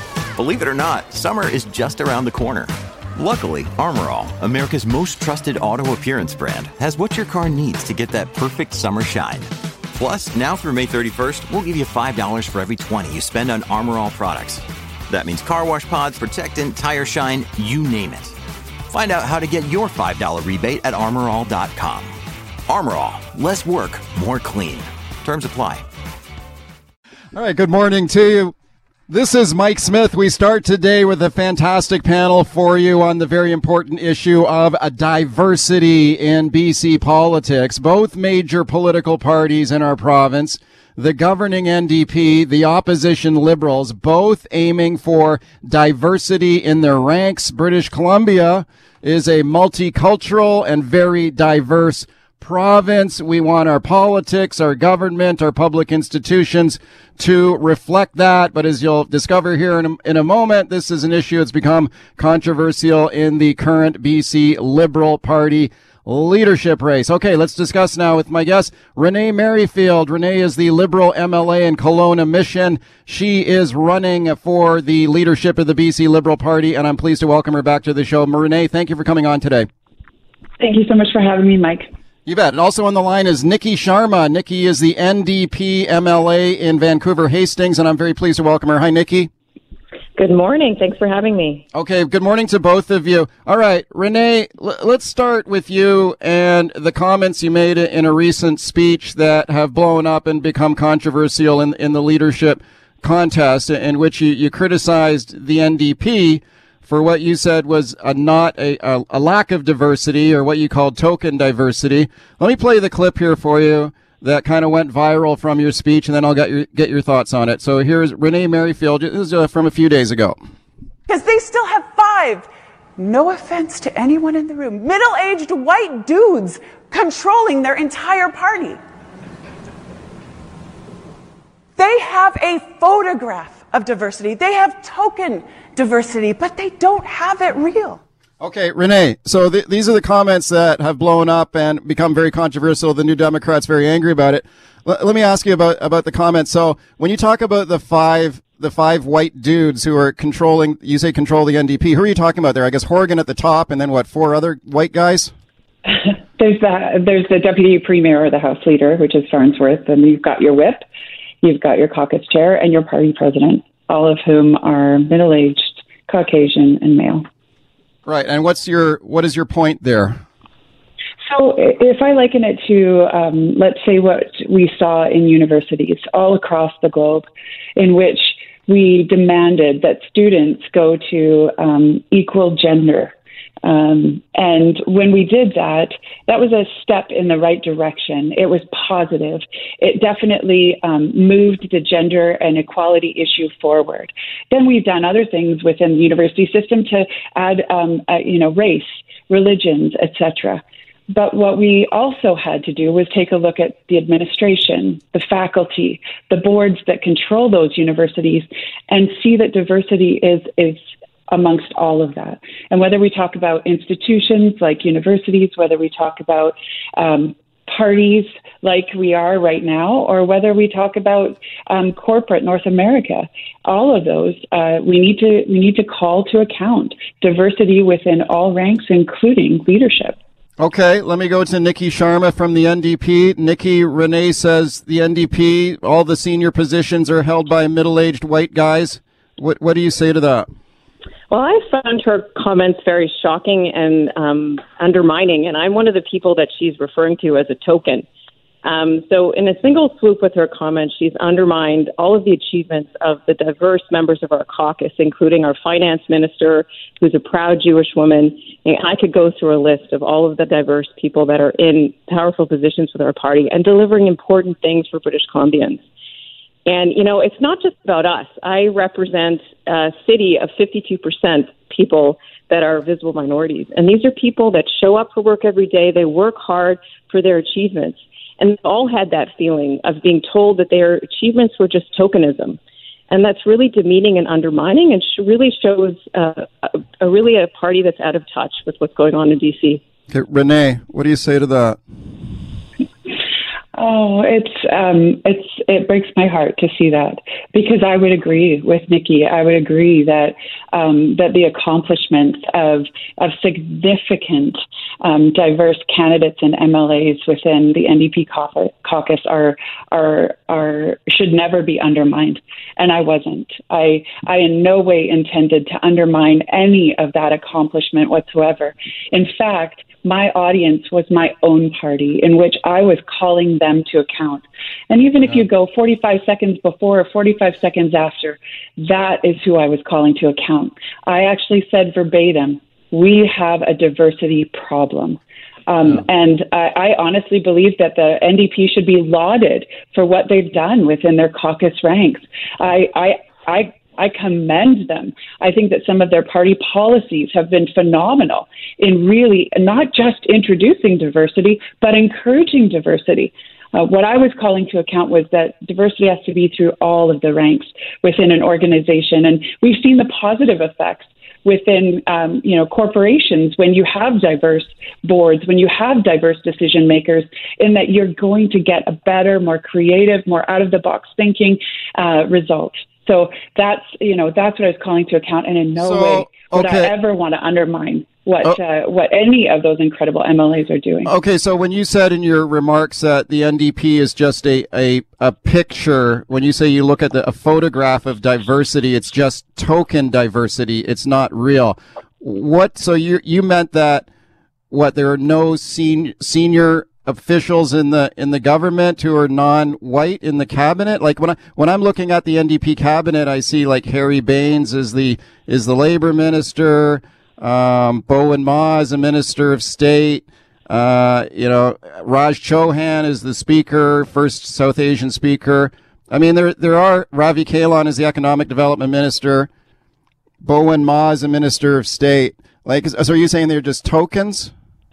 Believe it or not, summer is just around the corner. Luckily, Armorall, America's most trusted auto appearance brand, has what your car needs to get that perfect summer shine. Plus, now through May 31st, we'll give you $5 for every 20 you spend on Armorall products. That means car wash pods, protectant, tire shine, you name it. Find out how to get your $5 rebate at armorall.com. Armorall, less work, more clean. Terms apply. All right, good morning to you. This is Mike Smith. We start today with a fantastic panel for you on the very important issue of a diversity in BC politics. Both major political parties in our province, the governing NDP, the opposition Liberals, both aiming for diversity in their ranks. British Columbia is a multicultural and very diverse province. We want our politics, our government, our public institutions to reflect that. But as you'll discover here in a, in a moment, this is an issue that's become controversial in the current BC Liberal Party leadership race. Okay, let's discuss now with my guest, Renee Merrifield. Renee is the Liberal MLA in Kelowna Mission. She is running for the leadership of the BC Liberal Party, and I'm pleased to welcome her back to the show. Renee, thank you for coming on today. Thank you so much for having me, Mike. You bet. And also on the line is Nikki Sharma. Nikki is the NDP MLA in Vancouver Hastings, and I'm very pleased to welcome her. Hi, Nikki. Good morning. Thanks for having me. Okay, good morning to both of you. All right, Renee, l- let's start with you and the comments you made in a recent speech that have blown up and become controversial in, in the leadership contest, in which you, you criticized the NDP for what you said was a not a, a, a lack of diversity or what you called token diversity. Let me play the clip here for you that kind of went viral from your speech, and then I'll get your get your thoughts on it. So here's Renee Merrifield. This is uh, from a few days ago. Because they still have five. No offense to anyone in the room. Middle-aged white dudes controlling their entire party. They have a photograph of diversity. They have token diversity, but they don't have it real. Okay, Renee. So th- these are the comments that have blown up and become very controversial. The New Democrats very angry about it. L- let me ask you about about the comments. So when you talk about the five the five white dudes who are controlling, you say control the NDP. Who are you talking about there? I guess Horgan at the top, and then what? Four other white guys. there's the there's the deputy premier or the House Leader, which is Farnworth, and you've got your whip, you've got your caucus chair, and your party president, all of whom are middle aged, Caucasian, and male. Right. And what's your what is your point there? So, if I liken it to, um, let's say, what we saw in universities all across the globe, in which we demanded that students go to um, equal gender. Um, and when we did that, that was a step in the right direction. It was positive. It definitely um, moved the gender and equality issue forward. Then we've done other things within the university system to add, um, uh, you know, race, religions, etc. But what we also had to do was take a look at the administration, the faculty, the boards that control those universities, and see that diversity is is amongst all of that. And whether we talk about institutions like universities, whether we talk about um, parties like we are right now, or whether we talk about um, corporate North America, all of those uh, we need to we need to call to account diversity within all ranks, including leadership. Okay, let me go to Nikki Sharma from the NDP. Nikki Renee says the NDP, all the senior positions are held by middle-aged white guys. What what do you say to that? Well, I found her comments very shocking and um, undermining, and I'm one of the people that she's referring to as a token. Um, so, in a single swoop with her comments, she's undermined all of the achievements of the diverse members of our caucus, including our finance minister, who's a proud Jewish woman. And I could go through a list of all of the diverse people that are in powerful positions with our party and delivering important things for British Columbians. And, you know, it's not just about us. I represent a city of 52% people that are visible minorities. And these are people that show up for work every day. They work hard for their achievements. And they all had that feeling of being told that their achievements were just tokenism. And that's really demeaning and undermining and really shows uh, a, a really a party that's out of touch with what's going on in BC Okay, Renee, what do you say to that? Oh, it's um, it's it breaks my heart to see that because I would agree with Nikki. I would agree that um, that the accomplishments of of significant um, diverse candidates and MLAs within the NDP caucus are are are should never be undermined. And I wasn't. I I in no way intended to undermine any of that accomplishment whatsoever. In fact my audience was my own party in which I was calling them to account. And even if you go 45 seconds before or 45 seconds after, that is who I was calling to account. I actually said verbatim, we have a diversity problem. Um, yeah. And I, I honestly believe that the NDP should be lauded for what they've done within their caucus ranks. I, I, I I commend them. I think that some of their party policies have been phenomenal in really not just introducing diversity, but encouraging diversity. Uh, what I was calling to account was that diversity has to be through all of the ranks within an organization, and we've seen the positive effects within um, you know corporations when you have diverse boards, when you have diverse decision makers, in that you're going to get a better, more creative, more out of the box thinking uh, result. So that's you know that's what I was calling to account, and in no so, way would okay. I ever want to undermine what oh. uh, what any of those incredible MLAs are doing. Okay, so when you said in your remarks that the NDP is just a a, a picture, when you say you look at the, a photograph of diversity, it's just token diversity. It's not real. What? So you you meant that what there are no sen- senior officials in the in the government who are non-white in the cabinet? Like when I when I'm looking at the NDP cabinet I see like Harry Bains is the is the labor minister um, Bowen Ma is a minister of state uh, you know Raj Chouhan is the speaker first South Asian speaker. I mean there there are Ravi Kahlon is the economic development minister. Bowen Ma is a minister of state. Like so are you saying they're just tokens